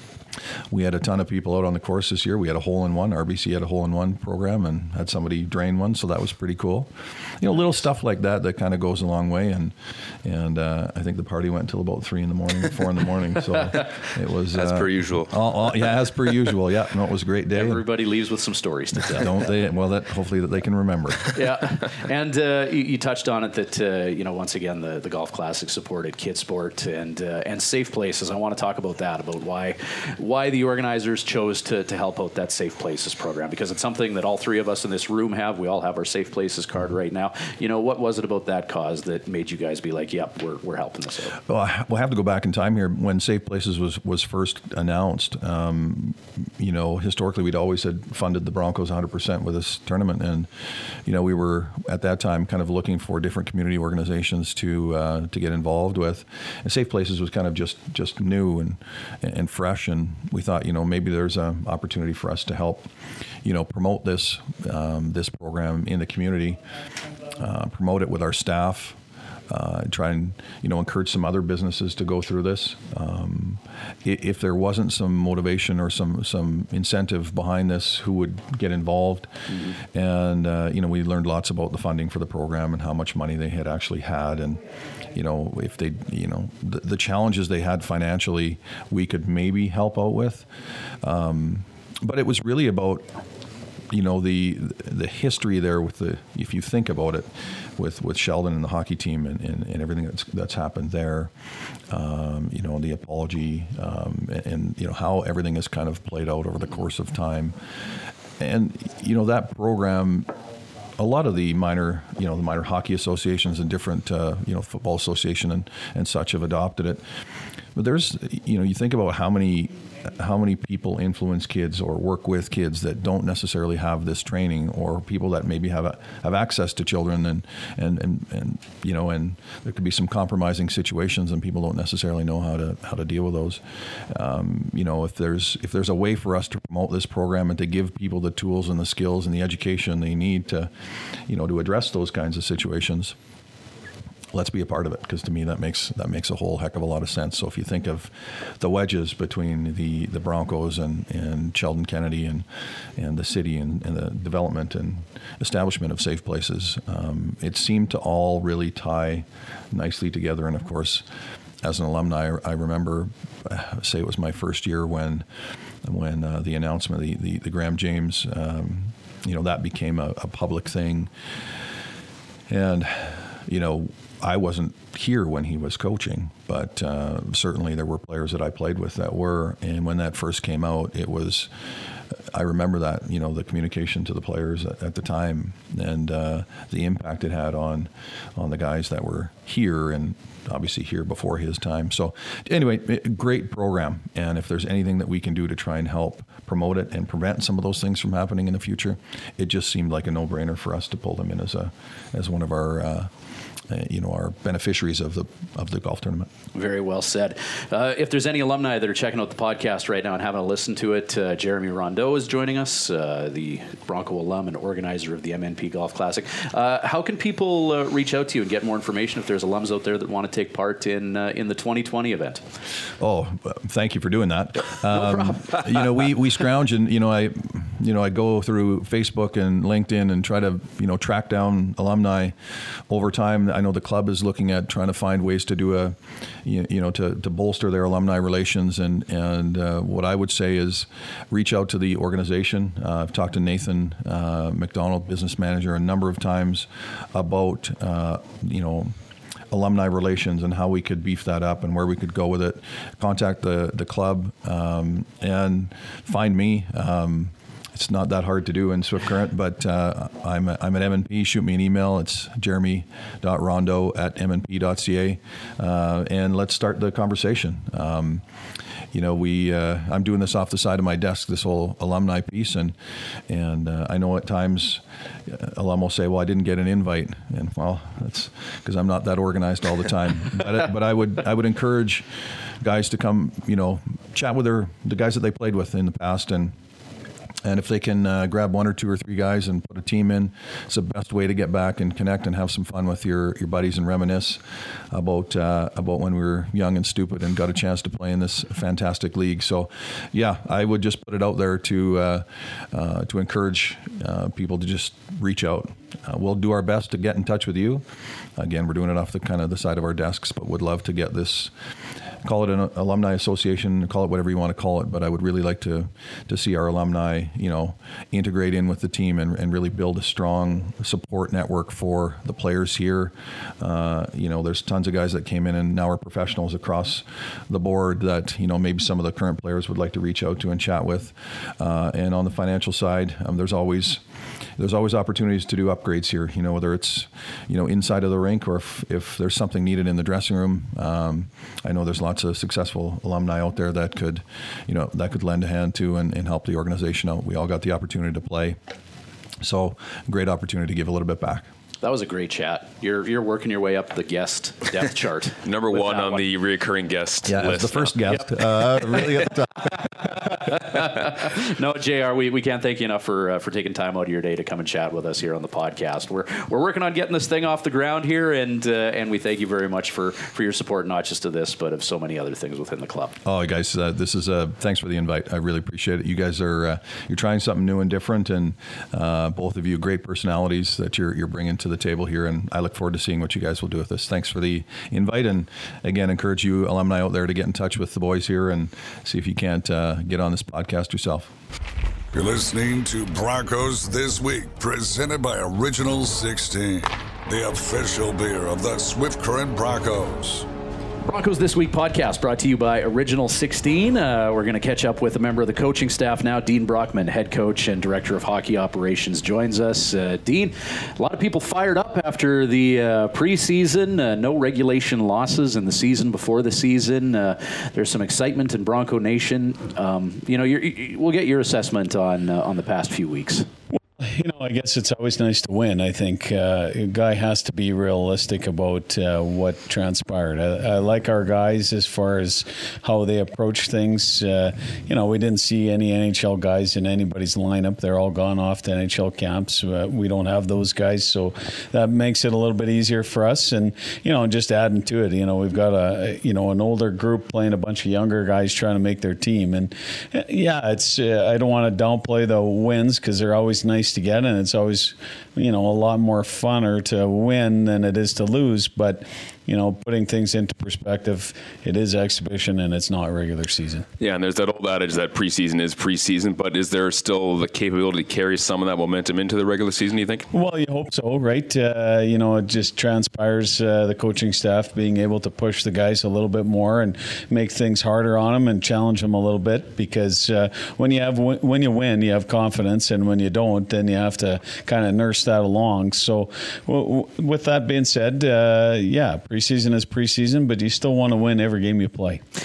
we had a ton of people out on the course this year. We had a hole in one. RBC had a hole in one program and had somebody drain one, so that was pretty cool. You know, little stuff like that that kind of goes a long way. And and uh, I think the party went until about three in the morning, four in the morning. So it was as uh, per usual. All, all, yeah, as per usual. Yeah, no, it was a great day. Everybody leaves with some stories to tell. Don't they? Well, that hopefully that they can remember. yeah, and uh, you, you, touched on it that uh, you know once again the the golf classic supported KidSport and uh, and safe places. I want to talk about that about why why the organizers chose to, to help out that Safe Places program because it's something that all three of us in this room have. We all have our Safe Places card right now. You know, what was it about that cause that made you guys be like, yep, we're, we're helping this out? Well, we'll have to go back in time here. When Safe Places was, was first announced, um, you know, historically we'd always had funded the Broncos 100% with this tournament. And, you know, we were at that time kind of looking for different community organizations to uh, to get involved with. And Safe Places was kind of just, just new and, and fresh. And we thought, thought, you know, maybe there's an opportunity for us to help, you know, promote this um, this program in the community, uh, promote it with our staff. Uh, try and you know encourage some other businesses to go through this. Um, if there wasn't some motivation or some some incentive behind this, who would get involved? Mm-hmm. And uh, you know we learned lots about the funding for the program and how much money they had actually had, and you know, if they, you know, the, the challenges they had financially, we could maybe help out with. Um, but it was really about you know the the history there with the if you think about it with with Sheldon and the hockey team and, and, and everything that's that's happened there um, you know the apology um, and, and, you know how everything has kind of played out over the course of time and you know that program a lot of the minor, you know, the minor hockey associations and different, uh, you know, football association and, and such have adopted it. But there's, you know, you think about how many how many people influence kids or work with kids that don't necessarily have this training or people that maybe have a, have access to children and, and, and, and you know and there could be some compromising situations and people don't necessarily know how to how to deal with those. Um, you know if there's if there's a way for us to promote this program and to give people the tools and the skills and the education they need to you know to address those kinds of situations let's be a part of it because to me that makes that makes a whole heck of a lot of sense. So if you think of the wedges between the, the Broncos and, and Sheldon Kennedy and and the city and, and the development and establishment of safe places, um, it seemed to all really tie nicely together. And of course, as an alumni, I remember, uh, say it was my first year when when uh, the announcement, the, the, the Graham James, um, you know, that became a, a public thing. And you know, I wasn't here when he was coaching, but uh, certainly there were players that I played with that were. And when that first came out, it was, I remember that, you know, the communication to the players at, the time and uh, the impact it had on, on the guys that were here and obviously here before his time. So, anyway, great program. And if there's anything that we can do to try and help promote it and prevent some of those things from happening in the future, it just seemed like a no-brainer for us to pull them in as a as one of our uh, you know, are beneficiaries of the of the golf tournament. Very well said. Uh, if there's any alumni that are checking out the podcast right now and having a listen to it, uh, Jeremy Rondeau is joining us, uh, the Bronco alum and organizer of the MNP Golf Classic. Uh, how can people uh, reach out to you and get more information if there's alums out there that want to take part in in the 2020 event? Oh, thank you for doing that. Um, you know, we we scrounge and you know I you know I go through Facebook and LinkedIn and try to you know track down alumni over time. I know the club is looking at trying to find ways to do a, you, know, to, to bolster their alumni relations. And and uh, what I would say is, reach out to the organization. Uh, I've talked to Nathan uh, McDonald, business manager, a number of times about, uh, you know alumni relations and how we could beef that up and where we could go with it. Contact the the club um, and find me. Um, it's not that hard to do in Swift Current, but uh, I'm, I'm at MNP. Shoot me an email. It's jeremy.rondeau at mnp.ca. Uh, and let's start the conversation. Um, you know, we uh, I'm doing this off the side of my desk, this whole alumni piece, and and uh, I know at times uh, alum will say, "Well, I didn't get an invite," and well, that's because I'm not that organized all the time. but, uh, but I would I would encourage guys to come, you know, chat with their the guys that they played with in the past, and and if they can uh, grab one or two or three guys and put a team in, it's the best way to get back and connect and have some fun with your, your buddies and reminisce about uh, about when we were young and stupid and got a chance to play in this fantastic league. So, yeah, I would just put it out there to uh, uh to encourage uh, people to just reach out. Uh, we'll do our best to get in touch with you. Again, we're doing it off the kind of the side of our desks, but would love to get this call it an alumni association, call it whatever you want to call it. But I would really like to to see our alumni, you know, integrate in with the team and, and really build a strong support network for the players here. Uh, you know, there's tons of guys that came in and now are professionals across the board that you know maybe some of the current players would like to reach out to and chat with. Uh, and on the financial side, um, there's always there's always opportunities to do upgrades here. You know, whether it's you know inside of the rink or if, if there's something needed in the dressing room. Um, I know there's lots of successful alumni out there that could, you know, that could lend a hand to and, and help the organization out. We all got the opportunity to play, so great opportunity to give a little bit back. That was a great chat. You're you're working your way up the guest depth chart. Number one on one. the reoccurring guest yeah, list. the first guest. Yep. Uh, really no, Jr. We, we can't thank you enough for uh, for taking time out of your day to come and chat with us here on the podcast. We're we're working on getting this thing off the ground here, and uh, and we thank you very much for for your support, not just of this, but of so many other things within the club. Oh, guys, uh, this is a thanks for the invite. I really appreciate it. You guys are uh, you're trying something new and different, and uh, both of you great personalities that you're you're bringing to the table here, and I look forward to seeing what you guys will do with this. Thanks for the invite, and again, encourage you alumni out there to get in touch with the boys here and see if you can't uh, get on this podcast yourself. You're listening to Broncos This Week, presented by Original 16, the official beer of the Swift Current Broncos. Broncos This Week podcast brought to you by Original 16. Uh, we're going to catch up with a member of the coaching staff now. Dean Brockman, head coach and director of hockey operations, joins us. Uh, Dean, a lot of people fired up after the uh, preseason. Uh, no regulation losses in the season before the season. Uh, there's some excitement in Bronco Nation. Um, you know, you we'll get your assessment on uh, on the past few weeks. You know, I guess it's always nice to win. I think uh, a guy has to be realistic about uh, what transpired. I, I, like our guys as far as how they approach things. Uh, you know, we didn't see any NHL guys in anybody's lineup. They're all gone off to NHL camps. Uh, we don't have those guys, so that makes it a little bit easier for us. And you know, just adding to it, you know, we've got a you know an older group playing a bunch of younger guys trying to make their team. And uh, yeah, it's uh, I don't want to downplay the wins because they're always nice to get, and it's always you know a lot more funner to win than it is to lose. But you know, putting things into perspective, it is exhibition and it's not regular season. Yeah, and there's that old adage that preseason is preseason, but is there still the capability to carry some of that momentum into the regular season, do you think? Well, you hope so, right? Uh, you know, it just transpires uh, the coaching staff being able to push the guys a little bit more and make things harder on them and challenge them a little bit because uh, when you have when you win, you have confidence, and when you don't, then you have to kind of nurse that along. So, w- w- with that being said, uh, yeah Preseason is preseason, but you still want to win every game you play.